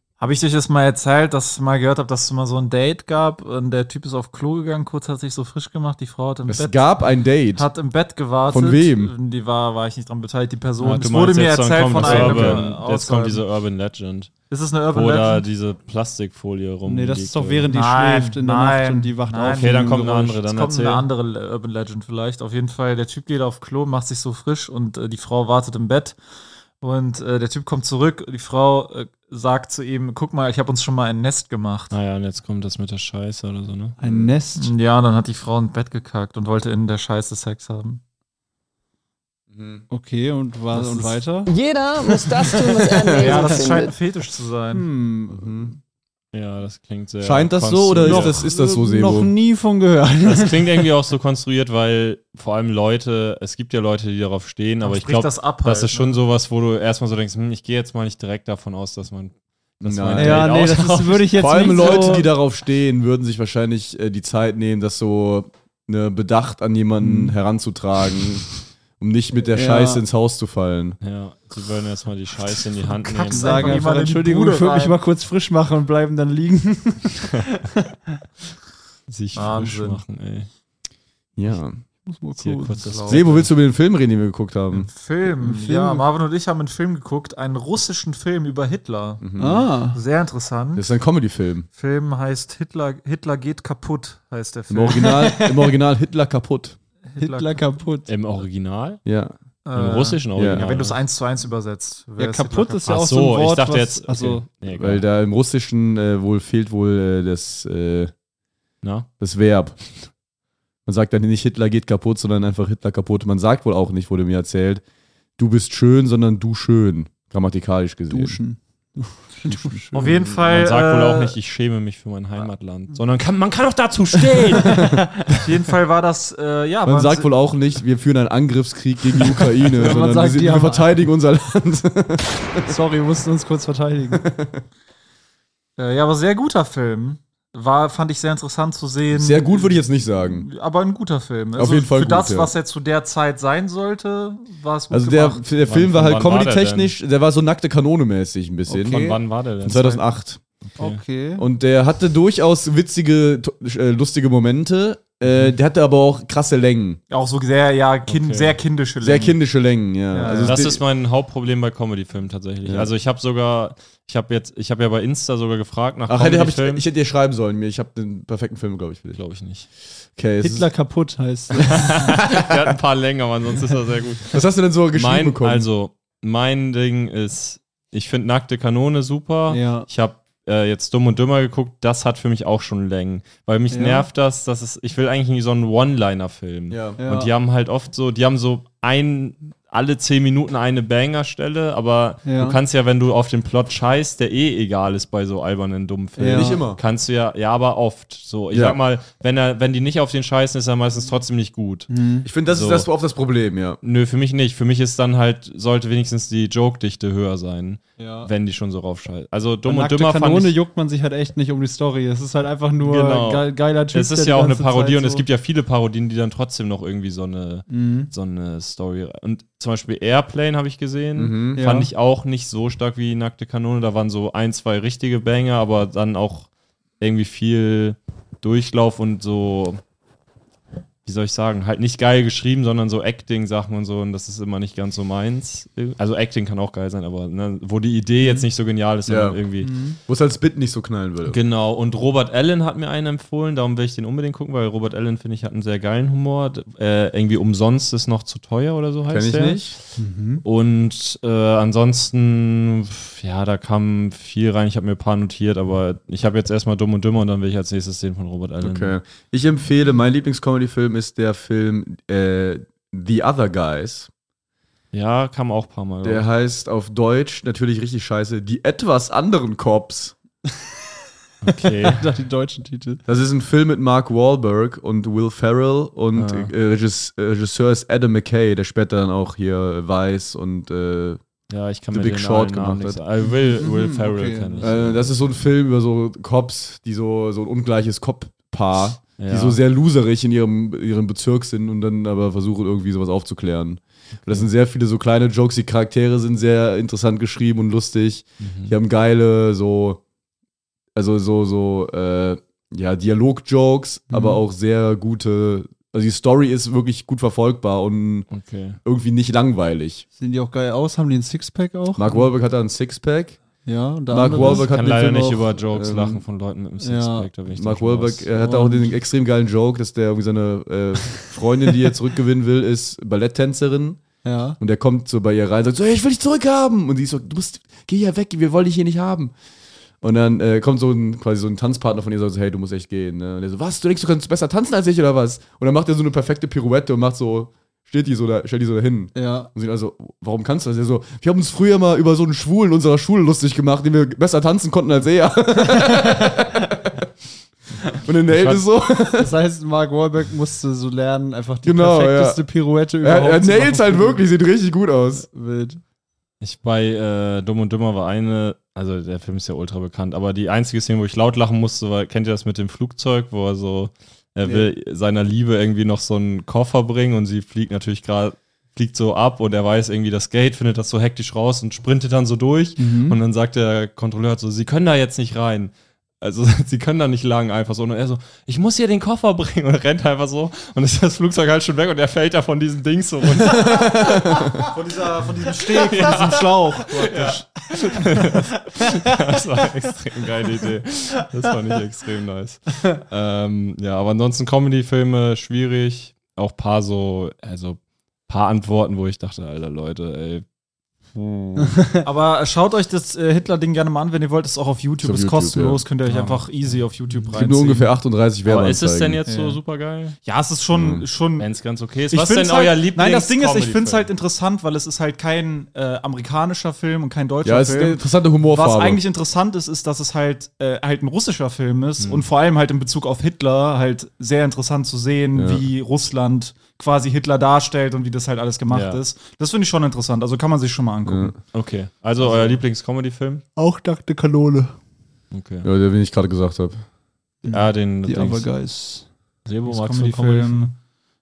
Habe ich euch das mal erzählt, dass ich mal gehört habe, dass es mal so ein Date gab und der Typ ist auf Klo gegangen, kurz hat sich so frisch gemacht, die Frau hat im, Es Bett, gab ein Date. hat im Bett gewartet. Von wem? Die war, war ich nicht dran beteiligt, die Person. Ah, du es meinst, wurde mir jetzt dann erzählt kommt von das einem. Urban, äh, Jetzt kommt Aussage. diese Urban Legend. Ist es eine Urban Wo da Legend? diese Plastikfolie rum. Nee, das liegt ist doch oder- während die Nein, schläft in der nein, Nacht und die wacht nein. auf. Okay, dann kommt eine Geräusch. andere. Es Dann kommt erzähl. eine andere Le- Urban Legend vielleicht. Auf jeden Fall, der Typ geht auf Klo, macht sich so frisch und äh, die Frau wartet im Bett. Und äh, der Typ kommt zurück. Die Frau äh, sagt zu ihm: Guck mal, ich habe uns schon mal ein Nest gemacht. Ah ja, und jetzt kommt das mit der Scheiße oder so, ne? Ein Nest. Ja, dann hat die Frau ins Bett gekackt und wollte in der Scheiße Sex haben. Okay, und, war, Das und ist- weiter? Jeder muss das tun, was er amazing Ja, das scheint ein findet. Fetisch zu sein. Mhm. Ja, das klingt sehr. Scheint das so oder ist konstruiert. das, ist das so, Noch Sebo? nie von gehört. Das klingt irgendwie auch so konstruiert, weil vor allem Leute, es gibt ja Leute, die darauf stehen, aber ich spricht glaube, das das, ab halt, ist schon ne? sowas, wo du erstmal so denkst, hm, ich gehe jetzt mal nicht direkt davon aus, dass man. Dass Nein. mein Ja, Date nee, das ausschaut. ist, würde ich jetzt Vor allem nicht Leute, so die darauf stehen, würden sich wahrscheinlich äh, die Zeit nehmen, das so ne, bedacht an jemanden heranzutragen, um nicht mit der Hm. Ja. Scheiße ins Haus zu fallen. Ja, sie würden erstmal die Scheiße in die Hand nehmen. Kack Sagen. sagen Einfach einfach, jemand in die Entschuldigung, Bude ich würde mich rein. mal kurz frisch machen und bleiben dann liegen. Sich Wahnsinn. frisch machen, ey. Ja. Muss mal Ist Hier kurz das Glaub. Sebo, willst du über den Film reden, den wir geguckt haben? Film. Film. Ja, Marvin und ich haben einen Film geguckt, einen russischen Film über Hitler. Ah. Sehr interessant. Mhm. Das ist ein Comedy-Film. Film heißt Hitler, Hitler geht kaputt, heißt der Im Film. Original, Im Original Hitler kaputt. Hitler, kaputt. Im Original? Ja. Im russischen Original. Ja, wenn du es eins zu eins übersetzt. wer Ja, kaputt Hitler ist ja Ach auch so, so ein Wort, ich dachte was, jetzt. Okay. Also, nee, egal. Weil da im Russischen äh, wohl fehlt wohl äh, das, äh, Na? das Verb. Man sagt dann nicht Hitler geht kaputt, sondern einfach Hitler kaputt. Man sagt wohl auch nicht, wurde mir erzählt, du bist schön, sondern du schön. Grammatikalisch gesehen. duschen. duschen. Auf jeden Fall. Man sagt wohl auch äh, nicht, ich schäme mich für mein Heimatland, sondern kann, man kann auch dazu stehen. Auf jeden Fall war das, äh, ja. Man waren sagt sie- wohl auch nicht, wir führen einen Angriffskrieg gegen die Ukraine, man sondern sagt, wir, sind, die wir haben- verteidigen unser Land. Sorry, wir mussten uns kurz verteidigen. Äh, ja, aber sehr guter Film. War, fand ich sehr interessant zu sehen. Sehr gut würde ich jetzt nicht sagen. aber ein guter Film. Also Auf jeden Fall Für gut, das, ja. was er zu der Zeit sein sollte, war es gut Also der, gemacht. der Film war wann halt war der comedy-technisch, der, war so nackte Kanone mäßig ein bisschen. Von wann war der denn? 2008. Okay. Und der hatte durchaus witzige, to- äh, lustige Momente, Äh, der hatte aber auch krasse Längen. Auch so sehr, ja, kind, Okay. sehr kindische Sehr Längen. kindische Längen, ja. also Das die- ist mein Hauptproblem bei Comedy-Filmen tatsächlich. Also ich habe sogar, ich habe jetzt, ich habe ja bei Insta sogar gefragt nach Ach, hätte, hab ich, Comedy-Filmen. ich hätte dir schreiben sollen, mir. Ich habe den perfekten Film, glaube ich, für dich. Glaube ich nicht. Okay, es ist- Hitler kaputt heißt. Der hat ein paar länger, aber ansonsten ist er sehr gut. was hast du denn so geschrieben Mein, bekommen? also, mein Ding ist, ich finde nackte Kanone super. Ja. Ich habe äh, jetzt Dumm und Dümmer geguckt, das hat für mich auch schon Längen. Weil mich nervt das, dass es, ich will eigentlich so einen One-Liner-Film. ja. Ja. Und die haben halt oft so, die haben so ein, alle zehn Minuten eine Banger-Stelle, aber Ja. du kannst ja, wenn du auf den Plot scheißt, der eh egal ist bei so albernen, dummen Filmen. Ja. Nicht immer. Kannst du ja, ja, aber oft. So, ich Ja. sag mal, wenn er, wenn die nicht auf den scheißen, ist er meistens trotzdem nicht gut. Mhm. Ich finde, das So. ist das oft das Problem, ja. Nö, für mich nicht. Für mich ist dann halt, sollte wenigstens die Joke-Dichte höher sein, Ja. wenn die schon so raufscheißen. Also Bei dumm und Nackte dümmer fand Kanone ich. juckt man sich halt echt nicht um die Story. Es ist halt einfach nur Genau. ge geiler Typ. Es der ist die ja auch eine ganze Parodie Zeit und es so- Mhm. gibt ja viele Parodien, die dann trotzdem noch irgendwie so eine, so eine Story. Und zum Beispiel Airplane habe ich gesehen. Ja. Fand ich auch nicht so stark wie Nackte Kanone. Da waren so ein, zwei richtige Banger, aber dann auch irgendwie viel Durchlauf und so, wie soll ich sagen, halt nicht geil geschrieben, sondern so Acting-Sachen und so. Und das ist immer nicht ganz so meins. Also Acting kann auch geil sein, aber ne, wo die Idee jetzt Mhm. nicht so genial ist, sondern Ja. irgendwie. Wo es als Bit nicht so knallen würde. Genau, und Robert Allen hat mir einen empfohlen, darum will ich den unbedingt gucken, weil Robert Allen, finde ich, hat einen sehr geilen Humor. D- Äh, irgendwie umsonst ist noch zu teuer oder so heißt Kenn ich der. nicht. Und äh, ansonsten, pf, ja, da kam viel rein. Ich habe mir ein paar notiert, aber ich habe jetzt erstmal Dumm und Dümmer und dann will ich als nächstes den von Robert Allen. Okay. Ich empfehle, mein Lieblingscomedy-Film ist der Film äh, The Other Guys. Ja, kam auch ein paar Mal. Der heißt auf Deutsch natürlich richtig scheiße, die etwas anderen Cops. Okay. Da die deutschen Titel. Das ist ein Film mit Mark Wahlberg und Will Ferrell und Ah. äh, Regis- äh, Regisseur ist Adam McKay, der später dann auch hier Weiß und äh, äh, ja, ich kann The mir Big den Short Namen gemacht nicht sagen. Äh, Will, Will Mhm, Ferrell okay. kann ich. Also, Äh, das ist so ein Film über so Cops, die so, so ein ungleiches Cop-Paar, Ja. die so sehr loserig in ihrem, ihrem Bezirk sind und dann aber versuchen irgendwie sowas aufzuklären. Und das sind sehr viele so kleine Jokes, die Charaktere sind sehr interessant geschrieben und lustig. Mhm. Die haben geile so, also so, so, äh, ja, Dialog-Jokes, aber auch sehr gute, also die Story ist wirklich gut verfolgbar und okay. irgendwie nicht langweilig. Sehen die auch geil aus? Haben die ein Sixpack auch? Mark Wahlberg hat da ein Sixpack. ja, und der Mark andere? Wahlberg Ich hat kann Also, den leider Film nicht auch, über Jokes ähm, lachen von Leuten mit dem ja. Sixpack. da bin ich Mark dann schon Wahlberg raus. er hat auch den extrem geilen Joke, dass der irgendwie seine äh, Freundin, die er zurückgewinnen will, ist Balletttänzerin. Ja. Und der kommt so bei ihr rein und sagt so, hey, ich will dich zurückhaben. Und die ist so, du musst, geh hier weg, wir wollen dich hier nicht haben. Und dann äh, kommt so ein, quasi so ein Tanzpartner von ihr und sagt so, hey, du musst echt gehen. Ne? Und der so, was, du denkst, du kannst besser tanzen als ich oder was? Und dann macht er so eine perfekte Pirouette und macht so, steht die so da, stellt die so dahin. Ja. Und sie also, warum kannst du das? Er so, wir haben uns früher mal über so einen Schwulen unserer Schule lustig gemacht, den wir besser tanzen konnten als er. und dann der Held ist so, Das heißt, Mark Wahlberg musste so lernen, einfach die Genau, perfekteste Pirouette er, überhaupt er zu machen. nailt's halt wirklich, sieht richtig gut aus. Wild. Ich bei äh, Dumm und Dümmer war eine, also der Film ist ja ultra bekannt, aber die einzige Szene, wo ich laut lachen musste, war, kennt ihr das mit dem Flugzeug, wo er so, er will seiner Liebe irgendwie noch so einen Koffer bringen und sie fliegt natürlich gerade, fliegt so ab und er weiß irgendwie das Gate, findet das so hektisch raus und sprintet dann so durch und dann sagt der Kontrolleur so, sie können da jetzt nicht rein. Also sie können da nicht lang einfach so. Und er so, ich muss hier den Koffer bringen und rennt einfach so. Und ist das Flugzeug halt schon weg und er fällt da von diesem Ding so runter. Von, dieser, von diesem Steg, von diesem Schlauch. Das war eine extrem geile Idee. Das fand ich extrem nice. Ähm, ja, aber ansonsten Comedy-Filme schwierig. Auch paar so, also paar Antworten, wo ich dachte, alter Leute, ey. Aber schaut euch das äh, Hitler-Ding gerne mal an, wenn ihr wollt. Ist auch auf YouTube, Auf ist YouTube, kostenlos. Könnt ihr euch einfach easy auf YouTube Es gibt nur reinziehen. ungefähr 38 Werbeanzeigen. Aber ist es denn jetzt so Ja. super geil? Ja, es ist schon, Mhm. schon Wenn es ganz okay ist. Ich Was ist find's denn halt, euer Lieblings Nein, das Ding ist, ich finde es Comedy-Film? halt interessant, weil es ist halt kein äh, amerikanischer Film und kein deutscher Ja, es ist eine Film. interessante Was Humorfarbe. eigentlich interessant ist, ist, dass es halt, äh, halt ein russischer Film Mhm. ist und vor allem halt in Bezug auf Hitler halt sehr interessant zu sehen, Ja. wie Russland quasi Hitler darstellt und wie das halt alles gemacht Ja. ist. Das finde ich schon interessant. Also kann man sich schon mal angucken. Okay, also euer Lieblings-Comedy-Film? Auch nackte Kanone. Okay. ja, der, den ich gerade gesagt habe. Ja, den Die Dings. Abergeist. Sebo, Das magst du Comedy-Film? Comedy-Film.